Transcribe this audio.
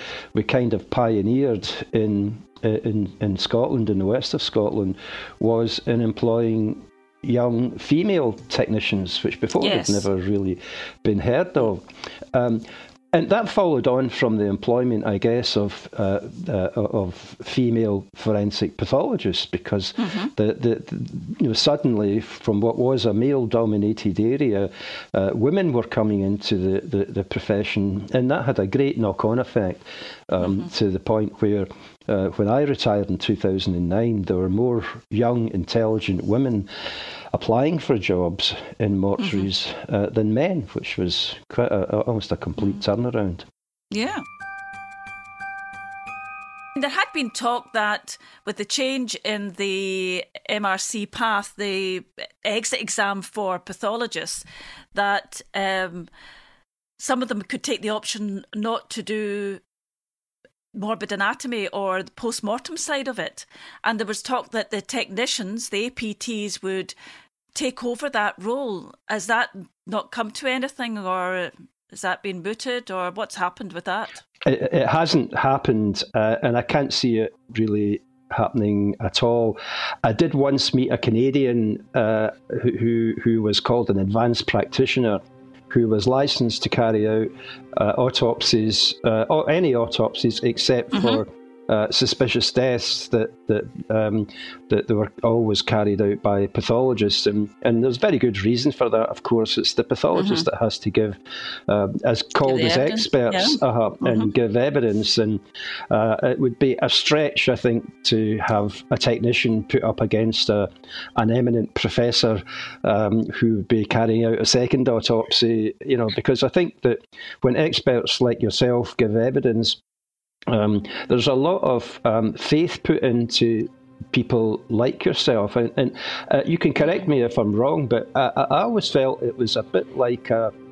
we kind of pioneered in in, in Scotland, in the west of Scotland, was in employing young female technicians, which before yes. had never really been heard of. Um, and that followed on from the employment, I guess, of uh, uh, of female forensic pathologists, because mm-hmm. the, the, the, you know, suddenly from what was a male-dominated area, uh, women were coming into the, the, the, profession, and that had a great knock-on effect um, mm-hmm. to the point where. Uh, when I retired in 2009, there were more young, intelligent women applying for jobs in mortuaries mm-hmm. uh, than men, which was quite a, almost a complete mm. turnaround. Yeah. There had been talk that with the change in the MRC path, the exit exam for pathologists, that um, some of them could take the option not to do morbid anatomy or the post mortem side of it. And there was talk that the technicians, the APTs, would take over that role. Has that not come to anything, or has that been booted or what's happened with that? It, it hasn't happened, uh, and I can't see it really happening at all. I did once meet a Canadian uh, who who was called an advanced practitioner. Who was licensed to carry out uh, autopsies, uh, or any autopsies except mm-hmm. for uh, suspicious deaths that that um, that they were always carried out by pathologists, and, and there's very good reason for that. Of course, it's the pathologist mm-hmm. that has to give, uh, as called as evidence. experts, yeah. uh-huh, mm-hmm. and give evidence. And uh, it would be a stretch, I think, to have a technician put up against a, an eminent professor um, who would be carrying out a second autopsy. You know, because I think that when experts like yourself give evidence um, there's a lot of um, faith put into people like yourself. And, and uh, you can correct me if I'm wrong, but I, I always felt it was a bit like a,